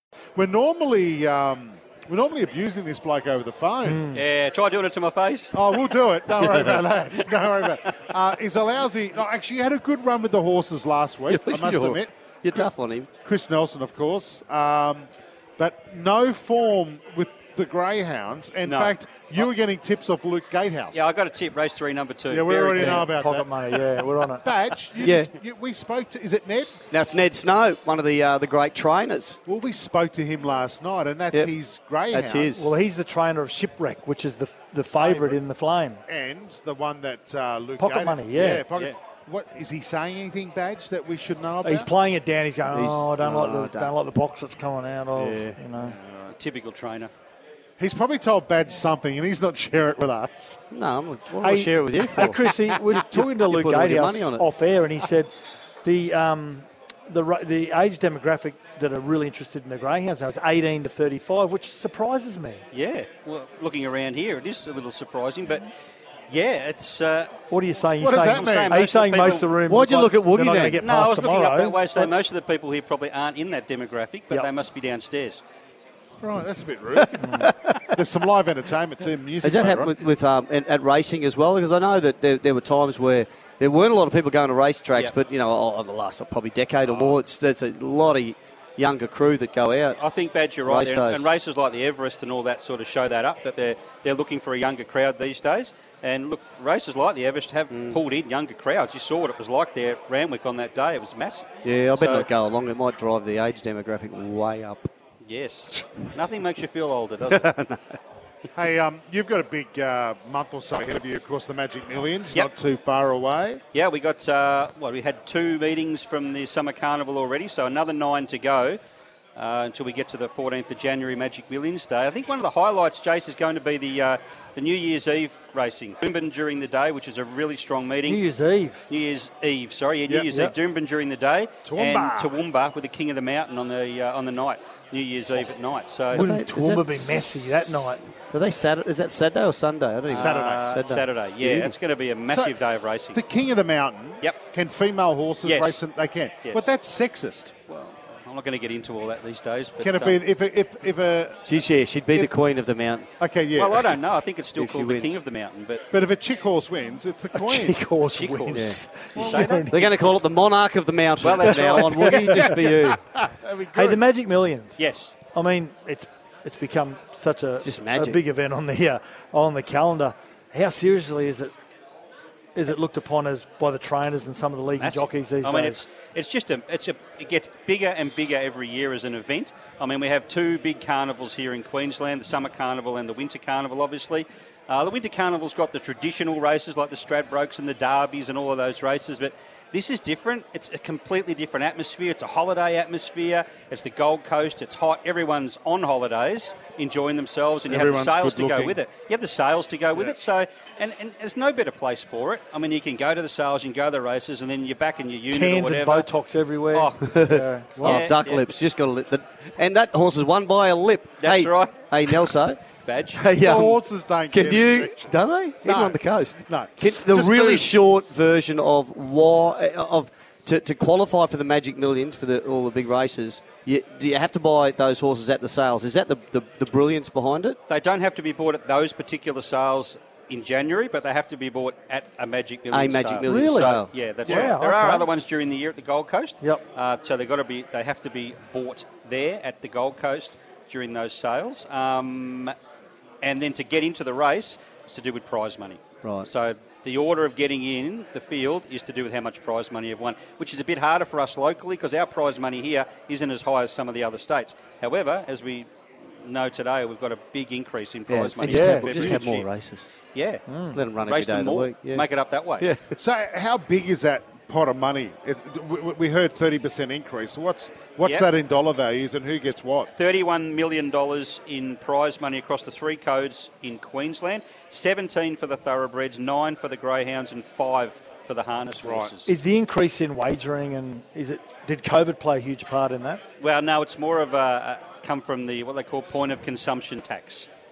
We're normally um, we're normally abusing this bloke over the Mm. phone. Yeah, try doing it to my face. Oh, we'll do it. Don't worry about that. Don't worry about. It. Uh, is Alowsy? No, actually, you had a good run with the horses last week. I must You're- admit, You're tough on him. Chris Nelson, of course, um, but no form with the greyhounds. In No. fact, Oh. you were getting tips off Luke Gatehouse. Yeah, I got a tip. Race three, number two. Yeah, we Very already good. know about Pocket that. money, yeah, we're on it. Badge, you Yeah. just, you, we spoke to. Is it Ned? Now it's Ned Snow, one of the uh, the great trainers. Well, we spoke to him last night, and that's Yep. his greyhound. That's his. Well, he's the trainer of Shipwreck, which is the the favourite in the flame. and the one that uh, Luke Pocket Gaten- money, yeah. pocket. What is he saying? Anything, Badge, that we should know about? He's playing it down. He's going, He's- oh, I don't no, like the I don't. don't. like the box that's coming out of. You know, Typical trainer. He's probably told Badge something, and he's not share it with us. No, I'm, what do I share it with you for? Hey, uh, Chrissy, we're talking to You Luke put all your money Gatehouse on it. off air, and he said the um, the ra- the age demographic that are really interested in the greyhounds now is 18 to 35, which surprises me. Yeah. Well, looking around here, it is a little surprising, but yeah, it's. Uh, What are you saying? You're What does saying that mean? Are you saying most of the room? Why'd you look at Woogie they're not then? gonna Get no, I past was looking tomorrow? up that way, so What- most of the people here probably aren't in that demographic, but Yep. they must be downstairs. Right, that's a bit rude. There's some live entertainment too, music. Has that later happened on. with, with um, at, at racing as well? Because I know that there, there were times where there weren't a lot of people going to racetracks, Yeah. but you know, over the last probably decade or more, it's, it's a lot of younger crew that go out. I think Badge, you're right Race there. And, days. and races like the Everest and all that sort of show that up, that they're, they're looking for a younger crowd these days. And look, races like the Everest have Mm. pulled in younger crowds. You saw what it was like there at Ramwick on that day. It was massive. Yeah, I better So- not go along. It might drive the age demographic way up. Yes. Nothing makes you feel older, does it? Hey, um, you've got a big uh, month or so ahead of you. Of course, the Magic Millions, Yep. not too far away. Yeah, we got uh, well. We had two meetings from the summer carnival already, so another nine to go uh, until we get to the 14th of January Magic Millions Day. I think one of the highlights, Jace, is going to be the uh, the New Year's Eve racing, Doomben during the day, which is a really strong meeting. New Year's Eve. New Year's Eve, sorry, yeah, New Yep. Year's Yep. Eve, Doomben during the day, Toowoomba. and Toowoomba with the King of the Mountain on the uh, on the night, New Year's Eve at night. So Wouldn't- Wouldn't Is that- Toowoomba be messy that night? Are they Saturday? Is that Saturday or Sunday? I don't even Saturday. uh, Saturday, yeah, it's going to be a massive day of racing. The King of the Mountain. Yep. Can female horses Yes. race? it? They can. Yes. But that's sexist. well, I'm not going to get into all that these days. But, Can it uh, be if if if a She's, yeah, she'd be the If- queen of the mountain. okay yeah? Well, I don't know. I think it's still If she called the wins. King of the Mountain, but But if a chick horse wins, it's the queen. Chick horse Chick horse. wins. say that? They're going to call it the monarch of the mountain Well, that's now right. on Woogie, just for you. That'd be Hey, good. the Magic Millions. Yes. I mean, it's it's become such a, just a magic. big event on the uh, on the calendar. How seriously is it is it looked upon as by the trainers and some of the league Massive. jockeys these I days? mean, it's it's just a it's a it gets bigger and bigger every year as an event. I mean, we have two big carnivals here in Queensland: the Summer Carnival and the Winter Carnival. Obviously, uh, the Winter Carnival's got the traditional races like the Stradbrokes and the Derbies and all of those races, but. This is different. It's a completely different atmosphere. It's a holiday atmosphere. It's the Gold Coast. It's hot. Everyone's on holidays, enjoying themselves, and you Everyone's have the sales good to go looking. with it. You have the sales to go with Yeah. it. So, and, and there's no better place for it. I mean, you can go to the sales, you can go to the races, and then you're back in your unit or Tans and whatever. Botox everywhere. Oh. Yeah. Oh, Yeah, duck yeah. lips. Just got a lip. The, and that horse has won by a lip. That's hey, right. Hey, Nelson. Oh, badge. hey, The um, horses don't. Can get you? it. Don't they? Even No. on the coast? No. Can, the Just really move. short version of why of to, to qualify for the Magic Millions for the, all the big races. You, do you have to buy those horses at the sales? Is that the, the, the brilliance behind it? They don't have to be bought at those particular sales in January, but they have to be bought at a Magic A Million Magic sale. Millions Really? sale. Yeah, that's Yeah, right. There are okay. other ones during the year at the Gold Coast. Yep. Uh, so they got to be. They have to be bought there at the Gold Coast during those sales. Um, and then to get into the race, it's to do with prize money. Right. So the order of getting in the field is to do with how much prize money you've won, which is a bit harder for us locally because our prize money here isn't as high as some of the other states. However, as we know today, we've got a big increase in Yeah, prize and money. just, in have, February just have this more Mm. year. races. Yeah. Let them run Race every day them of the more. week. Yeah. Make it up that way. Yeah. So how big is that pot of money. It's, we, we heard 30% increase. So what's what's Yep. that in dollar values and who gets what? $31 million in prize money across the three codes in Queensland 17 for the thoroughbreds, 9 for the greyhounds, and 5 for the harness horses. Is the increase in wagering and is it did COVID play a huge part in that? Well, no, it's more of a, a come from the what they call point of consumption tax,